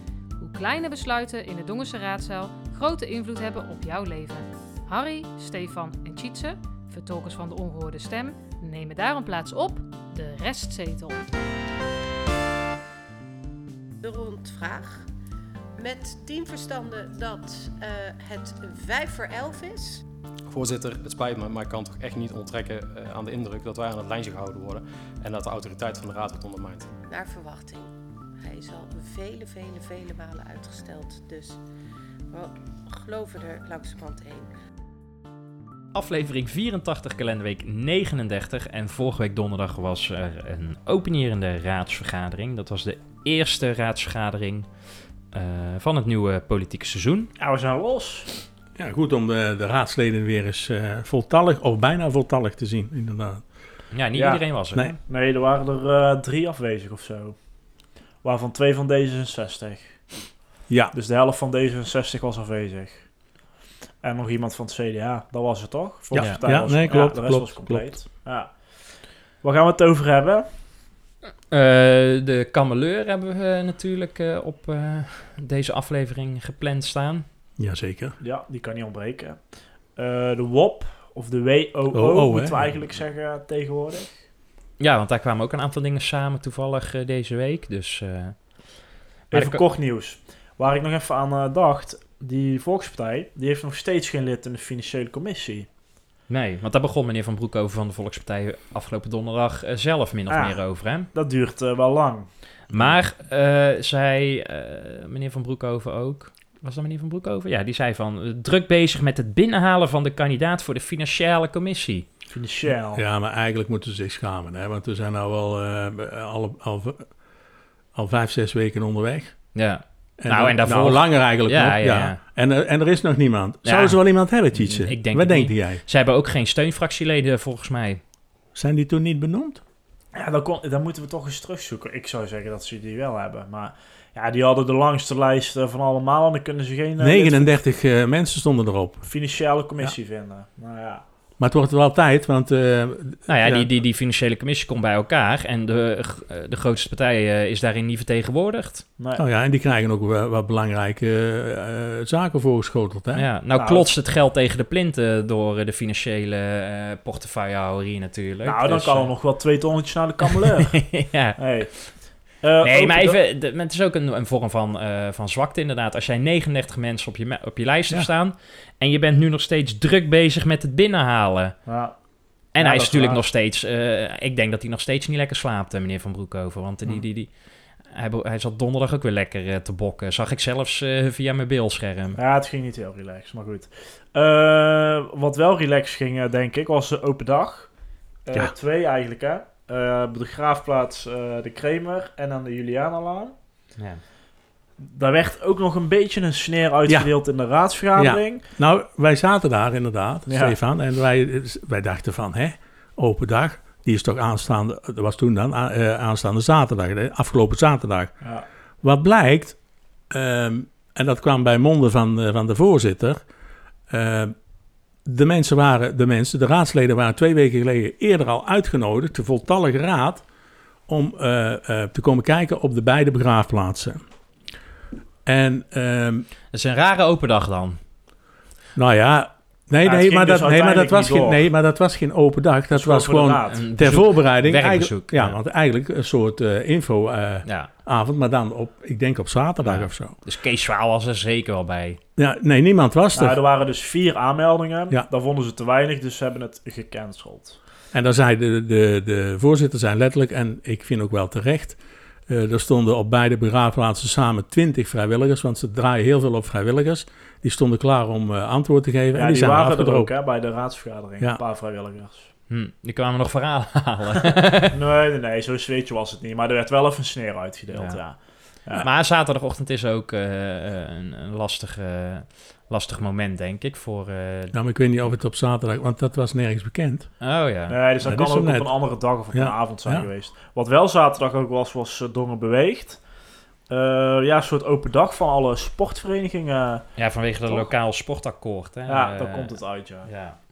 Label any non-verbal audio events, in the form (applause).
Hoe kleine besluiten in de Dongense raadzaal grote invloed hebben op jouw leven. Harry, Stefan en Tjitse, vertolkers van de ongehoorde stem, nemen daarom plaats op De Restzetel. de rondvraag. Met tien verstanden dat eh, het 5 voor 11 is. Voorzitter, het spijt me, maar ik kan toch echt niet onttrekken eh, aan de indruk dat wij aan het lijntje gehouden worden en dat de autoriteit van de raad wordt ondermijnd. Naar verwachting. Hij is al vele, vele, vele malen uitgesteld. Dus we geloven er langzamerhand één. Aflevering 84, kalenderweek 39. En vorige week donderdag was er een openierende raadsvergadering. Dat was de eerste raadsvergadering eh, van het nieuwe politieke seizoen. Ja, we zijn los. Ja, goed om de, de raadsleden weer eens eh, voltallig of bijna voltallig te zien, inderdaad. Ja, niet Ja. iedereen was er. Nee. hè? Nee, er waren er eh, drie afwezig of zo. Waarvan twee van D66. Ja, Dus de helft van D66 was afwezig. En nog iemand van het CDA. Dat was het toch? Volkspartij Ja, was- nee, klopt, de rest klopt, was compleet. Ja. Waar gaan we het over hebben? Eh, de kameleur hebben we natuurlijk eh, op eh, deze aflevering gepland staan. Jazeker. Ja, die kan niet ontbreken. Eh, de WOP, of de WOO, Oh, oh, moeten we eigenlijk zeggen tegenwoordig. Ja, want daar kwamen ook een aantal dingen samen toevallig eh, deze week. Dus eh, Even ik- kort nieuws. Waar ik nog even aan dacht. Die Volkspartij, die heeft nog steeds geen lid in de financiële commissie. nee, want daar begon meneer Van Broekhoven van de Volkspartij afgelopen donderdag zelf min of Ah. meer over. Hè? Dat duurt wel lang. Maar eh, zei eh, meneer Van Broekhoven ook. Was dat meneer Van Broekhoven? Ja, die zei van eh, druk bezig met het binnenhalen van de kandidaat voor de financiële commissie. Financieel. Ja, maar eigenlijk moeten ze zich schamen, hè, want we zijn nou al, eh, al, al, al vijf, zes weken onderweg. Ja, Nou, en daarvoor- Nou, langer eigenlijk Ja, nog, ja, ja. ja. En, er- en er is nog niemand. Ja. Zouden ze wel iemand hebben, Tietje? Ik denk Wat denk jij? ze hebben ook geen steunfractieleden volgens mij. Zijn die toen niet benoemd? Ja, dan, kon, dan moeten we toch eens terugzoeken. Ik zou zeggen dat ze die wel hebben. Maar ja, die hadden de langste lijst eh, van allemaal. En dan kunnen ze geen eh, lid 39 eh, mensen stonden erop. financiële commissie vinden. Nou ja. Maar het wordt wel tijd, want... eh, Nou ja, Ja. Die, die, die financiële commissie komt bij elkaar. En de, eh, de grootste partij eh, is daarin niet vertegenwoordigd. Nee. nou ja, en die krijgen ook wel wat belangrijke eh, eh, zaken voorgeschoteld, hè? Ja, nou, Nou, klotst het geld tegen de plinten door eh, de financiële eh portefeuillehouder hier natuurlijk. nou, dan Dus, kan er eh, nog wel twee tonnetjes naar de kameleur. (laughs) ja. hey. Eh, Nee, maar even, de- het is ook een, een vorm van, eh, van zwakte inderdaad. Als jij 39 mensen op je, op je lijst hebt Ja. staan... en je bent nu nog steeds druk bezig met het binnenhalen... Ja. en Ja, hij is natuurlijk waar. nog steeds... eh, ik denk dat hij nog steeds niet lekker slaapt, meneer Van Broekhoven. Want die, die, die, hij, hij zat donderdag ook weer lekker te bokken. Zag ik zelfs via mijn beeldscherm. ja, het ging niet heel relaxed, maar goed. Wat wel relaxed ging, denk ik, was de open dag. Ja. Twee eigenlijk, hè. Eh, op de Graafplaats eh, de Kremer en aan de Julianalaan. Ja. Daar werd ook nog een beetje een sneer uitgedeeld in de raadsvergadering. Nou, wij zaten daar inderdaad. Stefan. En wij, wij dachten van, hè, open dag. Die is toch aanstaande, dat was toen dan, eh, aanstaande zaterdag, de afgelopen zaterdag. Ja. Wat blijkt, ehm, en dat kwam bij monden van, van de voorzitter. De mensen waren, de mensen, de raadsleden waren twee weken geleden eerder al uitgenodigd, de voltallige raad, om eh, eh, te komen kijken op de beide begraafplaatsen. En Dat is een rare open dag dan. nou ja, nee, nee, maar dus dat, nee, maar dat was geen, nee, maar dat was geen open dag. Dat was gewoon ter bezoek, voorbereiding. werkbezoek, Eigenlijk, ja, ja. want eigenlijk een soort eh info-avond, Ja. maar dan op, ik denk op zaterdag Ja. of zo. Dus Kees Zwaal was er zeker wel bij. Ja, nee, niemand was er. Nou, er waren dus vier aanmeldingen. Ja. Daar vonden ze te weinig, dus ze hebben het gecanceld. En dan zei de, de, de voorzitter zijn letterlijk, en ik vind ook wel terecht, eh, er stonden op beide begraafplaatsen samen twintig vrijwilligers, want ze draaien heel veel op vrijwilligers. Die stonden klaar om eh, antwoord te geven Ja, en die, die, zijn waren er ook hè, bij de raadsvergadering. Ja. Een paar vrijwilligers. Hm, die kwamen nog verhalen (laughs) halen. (laughs) nee, nee, nee, zo zweetje was het niet. Maar er werd wel even een sneer uitgedeeld, Ja. ja. Ja. Maar zaterdagochtend is ook eh, eh, een, een lastig, lastig moment, denk ik. Voor, eh, Nou, maar ik weet niet of het op zaterdag, want dat was nergens bekend. Oh ja. Nee, dus dat Dat kan ook op net. een andere dag of op Ja. een avond zijn Ja. geweest. Wat wel zaterdag ook was, was uh, Dongen Beweegt. Eh, ja, een soort open dag van alle sportverenigingen. Ja, vanwege dat Toch? lokaal sportakkoord. Hè? Ja, Eh, daar komt het uit, ja. Ja.